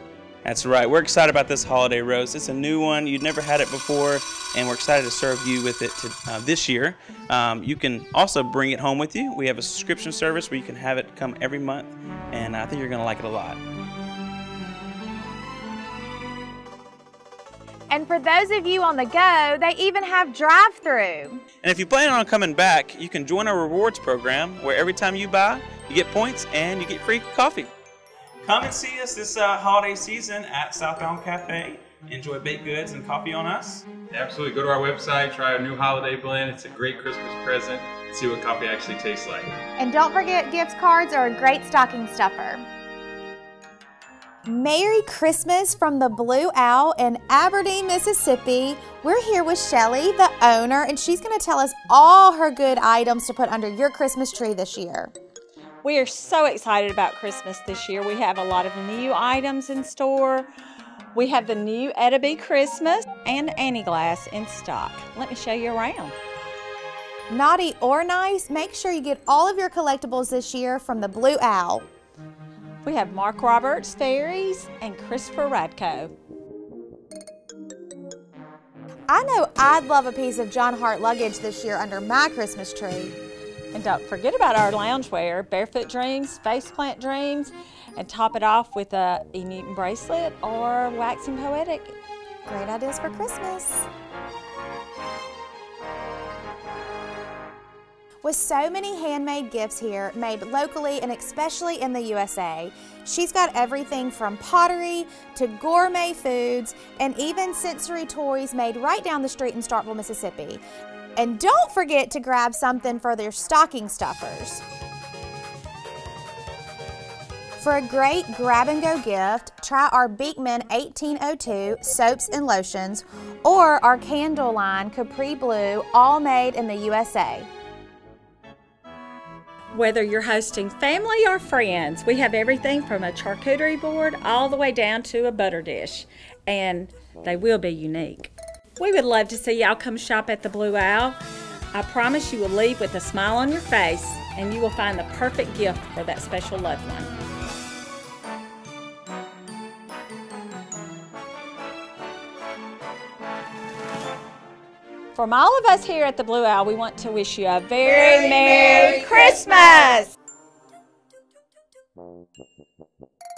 That's right. We're excited about this holiday roast. It's a new one. You've never had it before, and we're excited to serve you with it to, uh, this year. Um, you can also bring it home with you. We have a subscription service where you can have it come every month, and I think you're going to like it a lot. And for those of you on the go, they even have drive through. And if you plan on coming back, you can join our rewards program where every time you buy, you get points and you get free coffee. Come and see us this uh, holiday season at Southbound Cafe. Enjoy baked goods and coffee on us. Absolutely. Go to our website, try our new holiday blend. It's a great Christmas present. See what coffee actually tastes like. And don't forget, gift cards are a great stocking stuffer. Merry Christmas from the Blue Owl in Aberdeen, Mississippi. We're here with Shelly, the owner, and she's going to tell us all her good items to put under your Christmas tree this year. We are so excited about Christmas this year. We have a lot of new items in store. We have the new Etta B Christmas and Annie Glass in stock. Let me show you around. Naughty or nice, make sure you get all of your collectibles this year from the Blue Owl. We have Mark Roberts Fairies and Christopher Radko. I know I'd love a piece of Jon Hart luggage this year under my Christmas tree. And don't forget about our loungewear, Barefoot Dreams, Faceplant Dreams, and top it off with a. Newton bracelet or Waxing Poetic. Great ideas for Christmas. With so many handmade gifts here, made locally and especially in the USA, she's got everything from pottery to gourmet foods and even sensory toys made right down the street in Starkville, Mississippi. And don't forget to grab something for their stocking stuffers. For a great grab and go gift, try our Beekman 1802 soaps and lotions or our candle line Capri Blue, all made in the USA. Whether you're hosting family or friends, we have everything from a charcuterie board all the way down to a butter dish, and they will be unique. We would love to see y'all come shop at the Blue Owl. I promise you will leave with a smile on your face, and you will find the perfect gift for that special loved one. From all of us here at the Blue Owl, we want to wish you a very, very Merry, Merry Christmas.